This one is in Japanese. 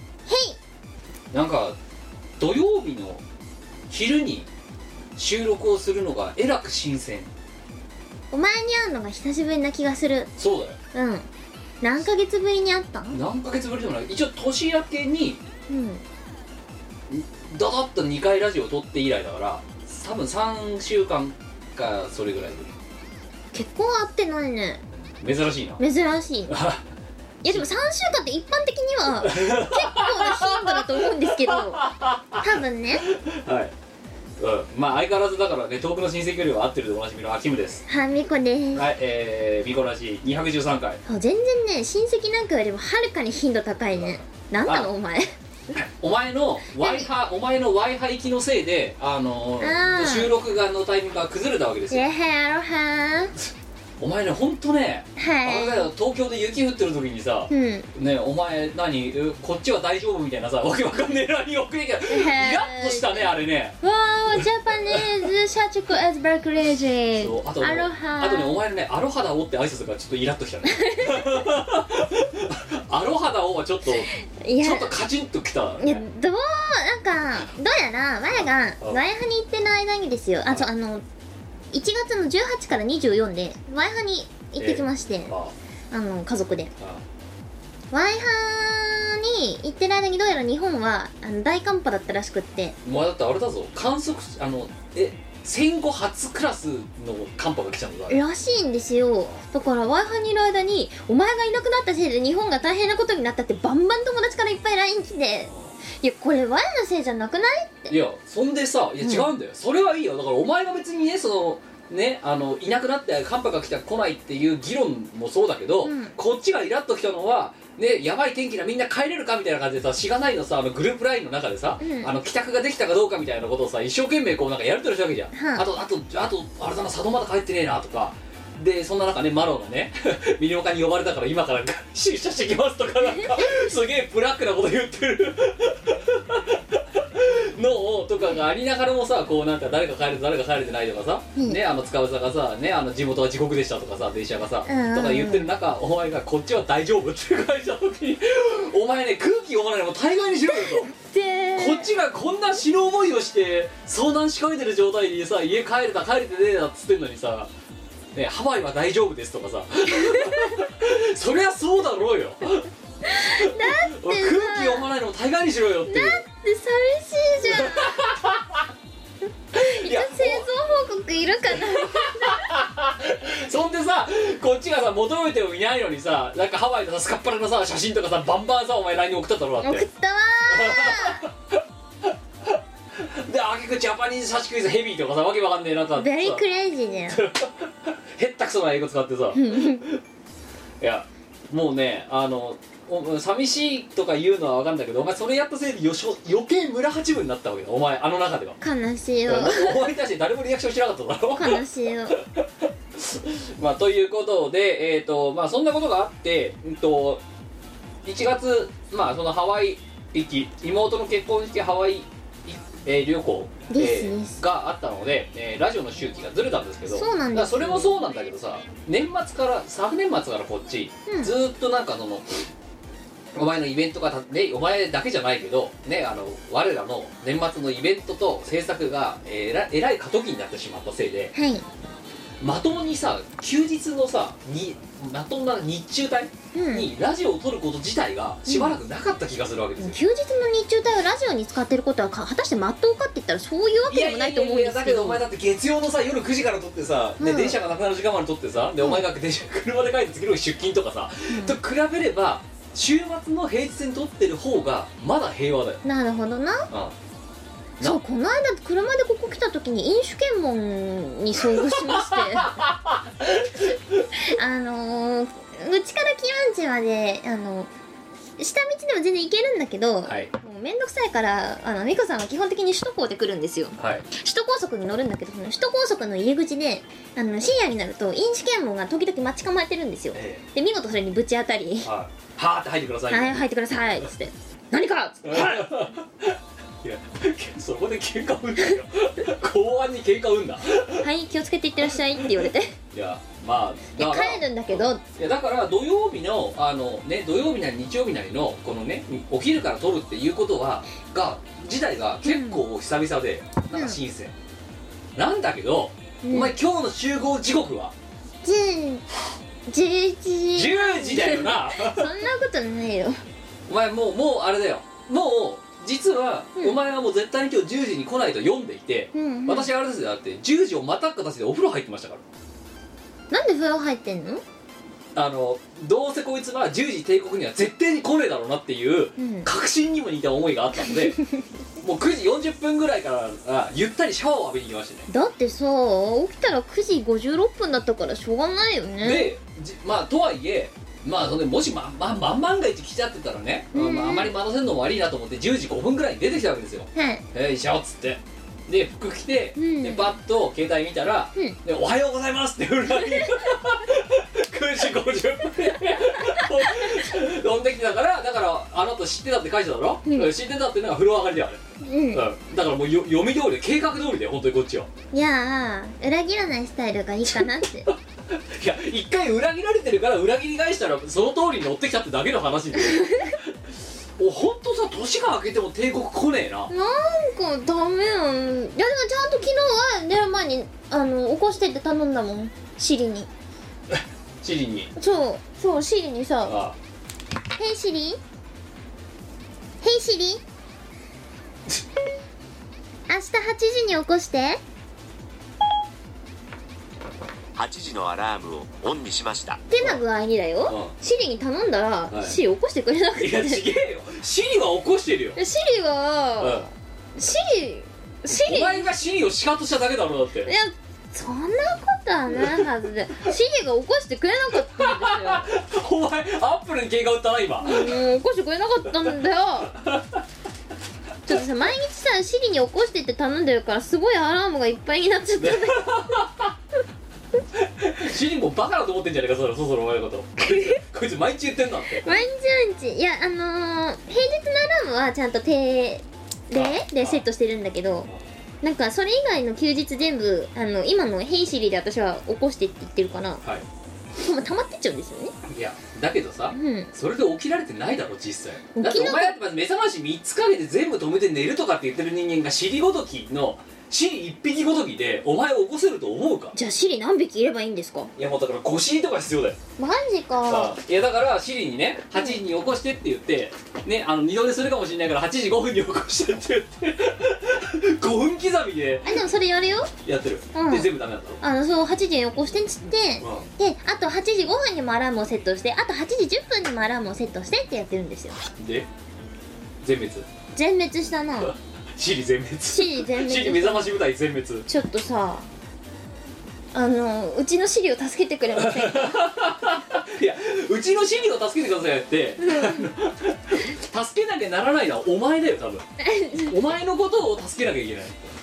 へいなんか土曜日の昼に収録をするのがえらく新鮮お前に会うのが久しぶりな気がするそうだようん何ヶ月ぶりに会ったん何ヶ月ぶりでもない一応年明けにうんダダッと2回ラジオを撮って以来だから多分3週間かそれぐらい結構会ってないねぶり珍しい な珍しいいやでも3週間って一般的 には結構な頻度だと思うんですけど多分ねはい、うん、まあ相変わらずだからね遠くの親戚よりは合ってるでおなじみのアキムですはみこです、はいえー、ミコラジ213回そう全然ね親戚なんかよりもはるかに頻度高いねなんなのお前お前のワイハお前のワイハ行きのせいであのーあー収録がのタイミングが崩れたわけですイェよヘアロハお前ねほんとねーあれだはよ東京で雪降ってる時にさいうんねお前何えこっちは大丈夫みたい なさわけわかんねえ LINE 送りがイラッとしたねあれねわージャパネーズ社畜エズバルクレージそうあとーねアロハあとねお前のね「アロハだお」って挨拶がちょっとイラッとき たね「アロハだお」はちょっといやちょっとカチンときた、いやね、どうなんかどうやらわやがうんワイハに行ってる間にですよあそうあの1月の18から24でワイハに行ってきまして、ああの家族であワイハに行ってる間にどうやら日本はあの大寒波だったらしくってお前だってあれだぞ観測しあのえ戦後初クラスの寒波が来ちゃうんだらしいんですよだからワイハにいる間にお前がいなくなったせいで日本が大変なことになったってバンバン友達からいっぱい LINE 来ていやこれワイのせいじゃなくないいやそんでさいやう違んうんだよ、それはいいよだからお前が別にねそのねあのいなくなって寒波が来た来ないっていう議論もそうだけど、うんこっちがイラッときたのはねやばい天気だみんな帰れるかみたいな感じでさしがないのさあのグループラインの中でさ、うんあの帰宅ができたかどうかみたいなことをさ一生懸命こうなんかやり取りしたわけじゃん、はいあとあとあとあれだな佐渡まだ帰ってねえなとかでそんな中ねマロがね ミニオカに呼ばれたから今から 出社してきますとかなん かすげえブラックなこと言ってるのをとかがありながらもさこうなんか誰か帰れて誰か帰れてないとかさ、うんねあの使うさがさねあの地元は地獄でしたとかさ電車がさ、うんうんうんとか言ってる中お前がこっちは大丈夫って返した時にお前ね空気読まないのも大概にしろよと。 でこっちがこんな死ぬ思いをして遭難しかけてる状態にさ家帰れた帰れてねえなっつってんのにさ、ね、ハワイは大丈夫ですとか さそりゃそうだろうよだって空気読まないのも大概にしろよっていうで寂しいじゃんい一応製造報告いるかなそんでさこっちがさ求めてもいないのにさなんかハワイのさスカッパラのさ写真とかさバンバンさお前 LINE に送っただろだっ送ってたわ であげくジャパニーズ差しクイズヘビーとかさわけわかんねえなんかーさベリークレイジーだよへったくそな英語使ってさいやもうねあのお寂しいとか言うのは分かんだけどお前それやったせいでよしょ余計村八分になったわけだお前あの中では悲しいよお前に対して誰もリアクションしなかっただろ悲しいよ まあということでえっ、とまあそんなことがあって、うんと1月まあそのハワイ行き妹の結婚式ハワイ行えー旅行、えですーですがあったので、えーラジオの周期がずれたんですけどそうなだんですよからそれもそうなんだけどさ年末から昨年末からこっち、うんずーっとなんかそのお前のイベントがた、ね、お前だけじゃないけど、ね、あの我らの年末のイベントと制作が、えーえらえらい過渡期になってしまったせいではいまともにさ休日のさにまともな日中帯うんにラジオを撮ること自体がしばらくなかった気がするわけですよ、休日の日中帯をラジオに使ってることはか果たしてまっとうかって言ったらそういうわけでもないと思うんですだけけどおど前だって月曜のさ夜9時から撮ってさ、ねうん電車がなくなる時間まで撮ってさでお前が電車車で帰って次の日出勤とかさ、と比べれば週末の平日に撮ってる方がまだ平和だよ、なるほどなうん、そうこの間車でここ来た時に飲酒検問に遭遇しまして あのーうちから紀安寺まであの下道でも全然行けるんだけど、はいもうめんどくさいからあの美香さんは基本的に首都高で来るんですよはい首都高速に乗るんだけどその首都高速の入り口であの深夜になると飲酒検問が時々待ち構えてるんですよえで見事それにぶち当たりえはいはーって入ってくだ「さいはい入ってください」っつって「何か!」っつっていやそこで喧嘩売んだよ公安に喧嘩売んだ「はい気をつけていってらっしゃい」って言われていやまあでだから帰るんだけどいやだから土曜日のあのね土曜日なり日曜日なりのこのねお昼から撮るっていうことはが自体が結構久々で、なんか新鮮、なんだけど、うんお前今日の集合時刻は10 11時10時だよ なそんなことないよお前もうもうあれだよもう実は、うんお前はもう絶対に今日10時に来ないと読んでいて、うんうん私あれですよだって10時をまたっ形でお風呂入ってましたからなんで風呂入ってんのあのどうせこいつは10時帝国には絶対に来ねえだろうなっていううん確信にも似た思いがあったので もう9時40分ぐらいからあゆったりシャワーを浴びに行きましたねだってさ起きたら9時56分だったからしょうがないよねでじまあとはいえまあそれもしま、まま、万が一来ちゃってたらね、うんまあ、あまり待たせるのも悪いなと思って10時5分ぐらいに出てきたわけですよはい「えいしょ」っつってで服着て、うんでバッと携帯見たら「うんでおはようございます」って裏に9時50分で飛んできたからだからあなた知ってたって書いてただろ、うん知ってたってのが風呂上がりだよあれ、うんうん、だからもうよ読み通りで計画通りで本当にこっちをいやー裏切らないスタイルがいいかなっていや一回裏切られてるから裏切り返したらその通りに乗ってきたってだけの話 でお本当さ年が明けても帝国来ねえななんかダメよいやでもちゃんと昨日は寝る前にあの起こしてって頼んだもんシリにシリにそうそうシリにさあ「ヘイシリヘイシリ明日8時に起こして8時のアラームをオンにしました」ってな具合にだよあシリに頼んだら、はいシリ起こしてくれなくいやちてげえよシリは起こしてるよ、シリは、うんシリシリお前がシリをシカッとしただけだろだっいてやそんなことはないはずでシリが起こしてくれなかったんで お前アップルに喧嘩売ったな今すよもう起こしてくれなかったんだよちょっとさ毎日さシリに起こしてって頼んでるからすごいアラームがいっぱいになっちゃったんだけどシリもバカだと思ってんじゃねえかそろそろお前の ことこいつこいつ毎日言ってんだって毎日毎日いやあのー平日のアラームはちゃんと定例でセットしてるんだけどなんかそれ以外の休日全部あの今の「ヘイシリ」で私は起こしてって言ってるからはもう溜まってっちゃうんですよねいいやだけどさうんそれで起きられてないだろ実際だっ起てきなおか前だってまず目覚まし3つかけて全部止めて寝るとかって言ってる人間が尻ごときの尻1匹ごときでお前を起こせると思うかじゃあシリ何匹いればいいんですかいやもうだから5尻とか必要だよマジかいやだからシリにね8時に起こしてって言ってねあの二度寝するかもしれないから8時5分に起こしてって言って5分刻みであでもそれやるよやってる、うんで全部ダメだったのあのそう8時に起こしてっつって、うであと8時5分にもアラームをセットしてあと8時10分にもアラームをセットしてってやってるんですよで全滅 全滅したなシリ全滅シシリ全リ滅目した覚まし舞台全滅 ちょっとさあのうちのシリを助けてくれませんかいやうちのシリを助けてくださいって、あ の助けなきゃならないのはお前だよ 多分お前のことを助けなきゃいけない